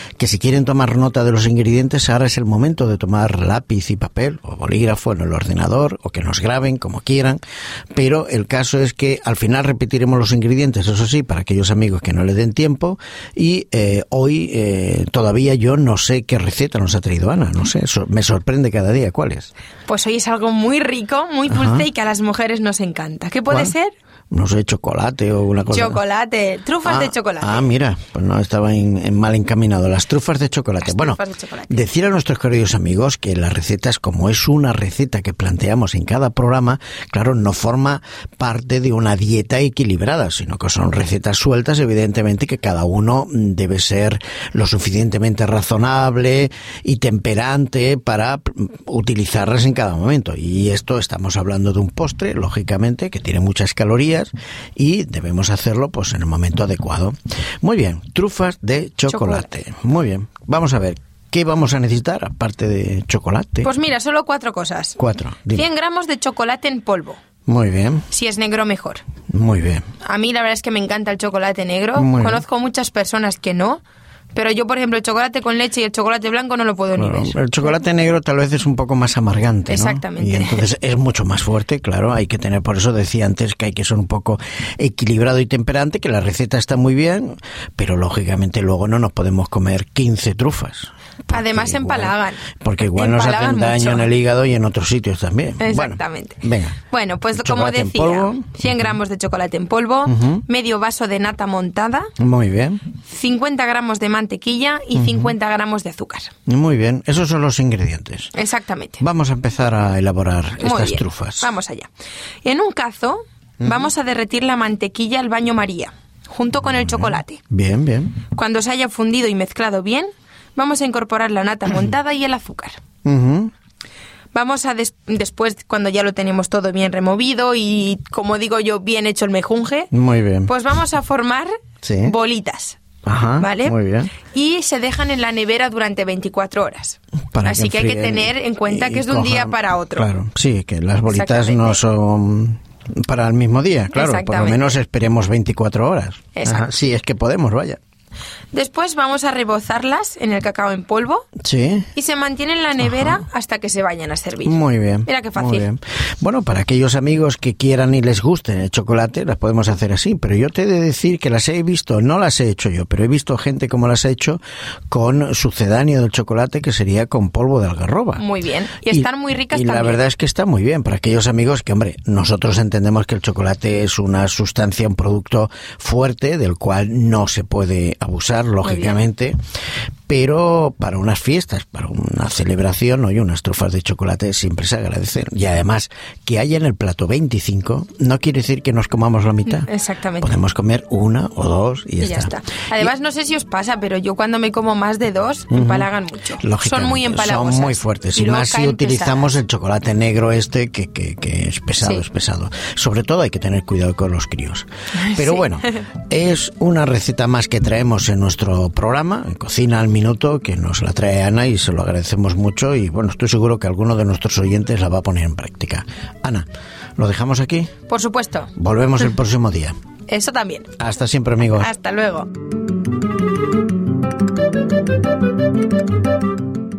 que si quieren tomar nota de los ingredientes, ahora es el momento de tomar lápiz y papel o bolígrafo en el ordenador o que nos graben como quieran, pero el caso es que al final repetiremos los ingredientes, eso sí, para aquellos amigos que no le den tiempo. Y eh, hoy eh, todavía yo no sé qué receta nos ha traído Ana, no sé, so- me sorprende cada día cuál es. Pues hoy es algo muy rico, muy dulce Ajá. y que a las mujeres nos encanta. ¿Qué puede ¿Cuál? ser? No sé, chocolate o una cosa. Chocolate, trufas Ah, de chocolate. Ah, mira, pues no estaba en- en mal encaminado. Las trufas de chocolate. Las bueno, trufas de chocolate. decir a nuestros queridos amigos que las recetas, como es una receta que planteamos en cada programa, claro, no forma parte de una dieta equilibrada, sino que son recetas sueltas, evidentemente, que cada uno mm, debe ser lo suficientemente razonable y temperante para mm, utilizarlas en cada momento. Y esto estamos hablando de un postre, lógicamente, que tiene muchas calorías y debemos hacerlo pues en el momento adecuado. Muy bien, trufas de chocolate. Muy bien, vamos a ver qué vamos a necesitar aparte de chocolate. Pues mira, solo cuatro cosas. Cuatro. dime. 100 gramos de chocolate en polvo. Muy bien, Si es negro, mejor. muy bien. A mí la verdad es que me encanta el chocolate negro. Muy bien. Conozco muchas personas que no. Pero yo, por ejemplo, el chocolate con leche y el chocolate blanco no lo puedo Claro, ni ver. el chocolate negro tal vez es un poco más amargante, ¿no? Exactamente. Y entonces es mucho más fuerte, claro, hay que tener, por eso decía antes que hay que ser un poco equilibrado y temperante, que la receta está muy bien, pero lógicamente luego no nos podemos comer 15 trufas. porque Además, se igual- empalagan. Porque igual nos Empalagan hacen daño mucho. en el hígado y en otros sitios también. Bueno, Exactamente. venga. Bueno, pues El como chocolate en decía, polvo. 100 gramos de chocolate en polvo, Ujú. medio vaso de nata montada, Muy bien, 50 gramos de mantequilla y 50 gramos de azúcar. muy bien. Esos son los ingredientes. Exactamente. Vamos a empezar a elaborar Muy estas bien. trufas. Vamos allá. En un cazo vamos a derretir la mantequilla al baño María, junto con el chocolate. Bien, bien. Cuando se haya fundido y mezclado bien, vamos a incorporar la nata montada y el azúcar. Ujú. Vamos a des- después, cuando ya lo tenemos todo bien removido y, como digo yo, bien hecho el mejunje, Muy bien. pues vamos a formar Sí. bolitas. Ajá, ¿Vale? muy bien. Y se dejan en la nevera durante 24 horas. Para Así que hay que enfríen tener en cuenta y que es de un día cojan- para otro. Claro, sí, que las bolitas Exactamente. no son para el mismo día, claro, por lo Exactamente. menos esperemos 24 horas. Exacto. sí, es que podemos, vaya. Después vamos a rebozarlas en el cacao en polvo Sí. y se mantienen en la nevera hasta que se vayan a servir. Muy bien. Mira qué muy fácil. bien. Bueno, para aquellos amigos que quieran y les guste el chocolate, las podemos hacer así. Pero yo te he de decir que las he visto, no las he hecho yo, pero he visto gente como las ha hecho con sucedáneo del chocolate, que sería con polvo de algarroba. Muy bien. Y están muy ricas y también. la verdad es que está muy bien para aquellos amigos que, hombre, nosotros entendemos que el chocolate es una sustancia, un producto fuerte del cual no se puede abusar, lógicamente. Pero para unas fiestas, para una celebración, oye, unas trufas de chocolate siempre se agradecen. Y además, que haya en el plato 25 no quiere decir que nos comamos la mitad. Exactamente. Podemos comer una o dos y, y ya está. Además, no sé si os pasa, pero yo cuando me como más de dos, me empalagan mucho. Son Lógicamente, muy empalagosas. Son muy fuertes. Y, luego más si caen utilizamos pesadas. el chocolate negro este, que, que- que es pesado, Sí. es pesado. Sobre todo hay que tener cuidado con los críos. Pero bueno, es una receta más que traemos en nuestro programa, en Cocina al Minuto, que nos la trae Ana y se lo agradecemos mucho. Y bueno, estoy seguro que alguno de nuestros oyentes la va a poner en práctica. Ana, ¿lo dejamos aquí? Por supuesto. Volvemos el próximo día. Eso también. Hasta siempre, amigos. Hasta luego.